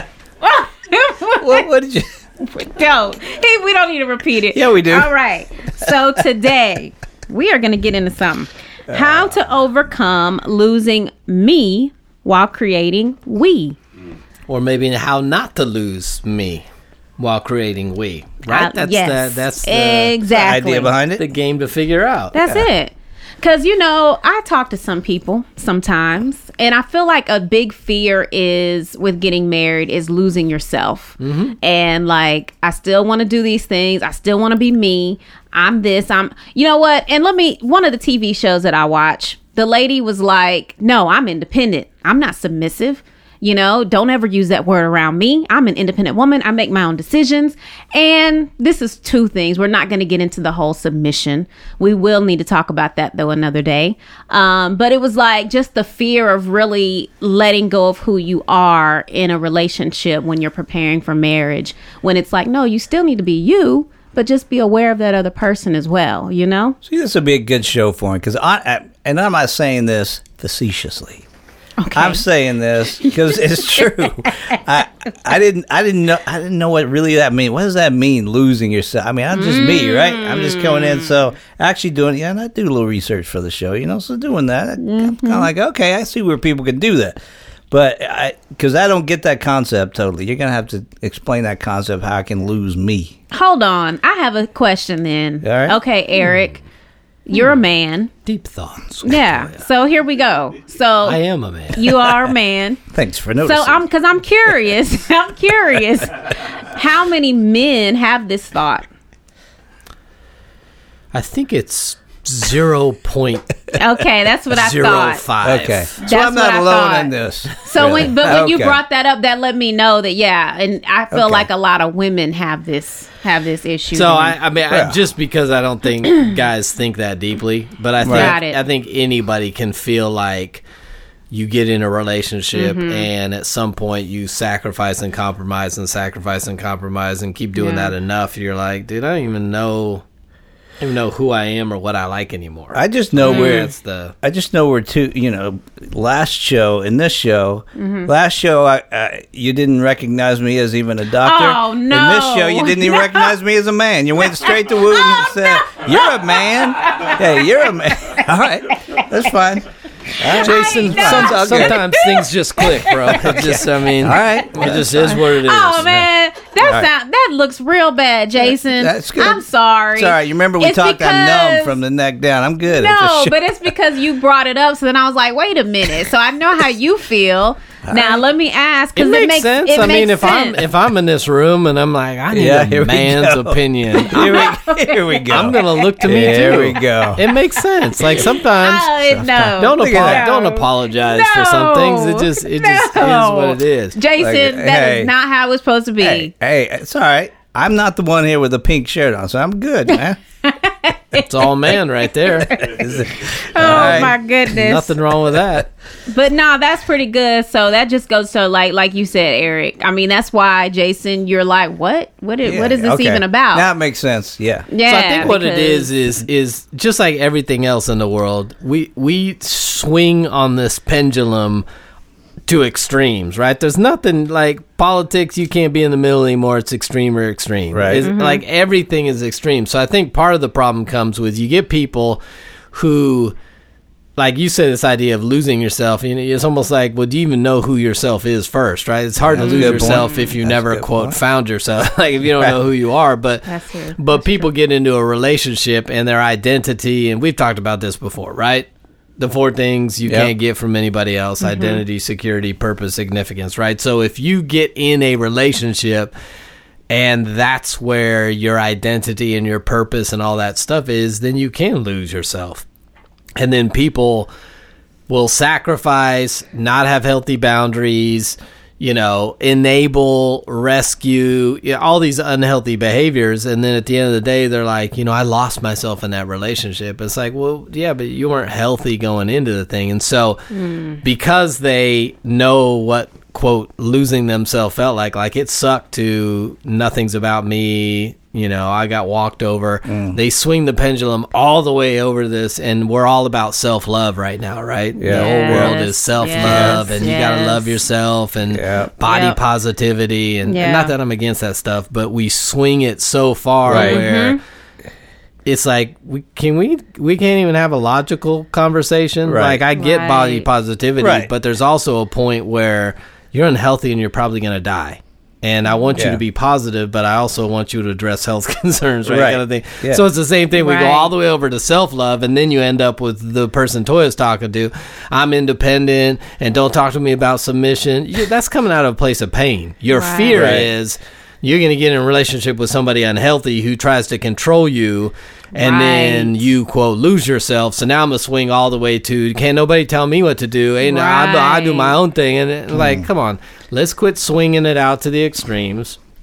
What, what did you? don't. He, we don't need to repeat it. Yeah, we do. All right. So today we are going to get into something. How to overcome losing me while creating we. Or maybe how not to lose me while creating we. Right? Uh, that's yes, the that's the, exactly Idea behind the it. game to figure out. That's it. Because, you know, I talk to some people sometimes, and I feel like a big fear is with getting married is losing yourself. And, like, I still want to do these things. I still want to be me. I'm this. I'm, you know what? And let me, one of the TV shows that I watch, the lady was like, no, I'm independent. I'm not submissive. You know, don't ever use that word around me. I'm an independent woman. I make my own decisions. And this is two things. We're not going to get into the whole submission. We will need to talk about that though another day. Um, but it was like just the fear of really letting go of who you are in a relationship when you're preparing for marriage. When it's like, no, you still need to be you, but just be aware of that other person as well, you know? See, this would be a good show for him because I, I and I'm not saying this facetiously. Okay. I'm saying this because it's true. I I didn't I didn't know I didn't know what really that mean. What does that mean losing yourself? I mean I'm just me, right? I'm just coming in. Mm. So actually doing yeah, and I do a little research for the show, you know. So doing that, I- I'm Mm-hmm. kind of like okay, I see where people can do that, but I because I don't get that concept totally. You're gonna have to explain that concept how I can lose me. Hold on. I have a question then. All right. Okay, Eric. You're a man. Deep thoughts. Yeah. So here we go. So I am a man. you are a man. Thanks for So noticing. I'm because I'm curious. I'm curious how many men have this thought. I think it's zero point Okay, that's what I zero thought. five. okay. That's So I'm what not I alone thought. in this. So when but when you Okay. brought that up, that let me know that yeah, and I feel Okay. like a lot of women have this have this issue. So I, I mean, I, Yeah. just because I don't think guys think that deeply, but I think Got it. I think anybody can feel like you get in a relationship Mm-hmm. and at some point you sacrifice and compromise and sacrifice and compromise and keep doing Yeah. that enough. You're like, dude, I don't even know, I don't even know who I am or what I like anymore. I just know Mm. where That's the I just know we're two. You know, last show and this show. Mm-hmm. Last show, I, I you didn't recognize me as even a doctor. Oh, In this show, you no. didn't even No. recognize me as a man. You went straight to Wooten and said, "You're a man. hey, you're a man. All right, that's fine. Jason. know. some- Okay. Sometimes things just click, bro. It just, I mean, All right. it just is what it is. Oh man, that right. sound that looks real bad, Jason. That's good. I'm sorry. Sorry, you remember we It's talked. I'm numb because- from the neck down. I'm good. at this No, show. but it's because you brought it up. So then I was like, wait a minute. So I know how you feel. Now let me ask Uh-huh. It because makes, sense. It I mean, makes if I'm sense. if I'm in this room and I'm like, I need Yeah, here a we man's go. opinion, I'm, here we, here we go. I'm gonna look to me There too. we go. It makes sense. Like sometimes, Uh, no, don't Look at apo- that. don't apologize for some things. It just it just is No. what it is. Jason, that is Like, hey. not how it's supposed to be. Hey, hey, it's all right. I'm not the one here with a pink shirt on, so I'm good, man. It's all man right there. oh right. my goodness. Nothing wrong with that. But no, that's pretty good. So that just goes to like like you said, Eric. I mean, that's why Jason, you're like, what? What is, what is this Okay. even about? That makes sense. Yeah. yeah. so I think what it because- is is is just like everything else in the world, we we swing on this pendulum to extremes, right? There's nothing like politics. You can't be in the middle anymore. It's extreme or extreme, Right. Mm-hmm. It's- Like everything is extreme. So I think part of the problem comes with you get people who like you said, this idea of losing yourself, you know, it's almost like, well, do you even know who yourself is first, right? It's hard That's a to lose good point. yourself if you That's a never good quote point. found yourself, like if you don't know who you are. But That's true. but That's people get into a relationship and their identity, and we've talked about this before, right? The four things you Yep. can't get from anybody else: Mm-hmm. identity, security, purpose, significance, right? So if you get in a relationship and that's where your identity and your purpose and all that stuff is, then you can lose yourself. And then people will sacrifice, not have healthy boundaries, you know, enable, rescue, you know, all these unhealthy behaviors. And then at the end of the day, they're like, you know, I lost myself in that relationship. It's like, well, yeah, but you weren't healthy going into the thing. And so because they know what, quote, losing themselves felt like, like it sucked to nothing's about me. You know, I got walked over. Mm. They swing the pendulum all the way over this, and we're all about self love right now, right? Yeah. The whole world Yes, is self love, yes, and you got to yes. love yourself and Yeah. body Yep. positivity. And, and Yeah. not that I'm against that stuff, but we swing it so far Right. where Mm-hmm. it's like we can we we can't even have a logical conversation. Right. Like I get Right. body positivity, Right. but there's also a point where you're unhealthy and you're probably going to die. And I want you Yeah. to be positive, but I also want you to address health concerns, right? Right. Kind of thing. Yeah. So it's the same thing. We go Right. all the way over to self love, and then you end up with the person Toy is talking to. I'm independent, and don't talk to me about submission. You, that's coming out of a place of pain. Your Right. fear Right. is you're going to get in a relationship with somebody unhealthy who tries to control you, and then Right. you quote lose yourself. So now I'm gonna swing all the way to can't nobody tell me what to do, and I, I do my Right. own thing. And it- Mm. like, come on, let's quit swinging it out to the extremes.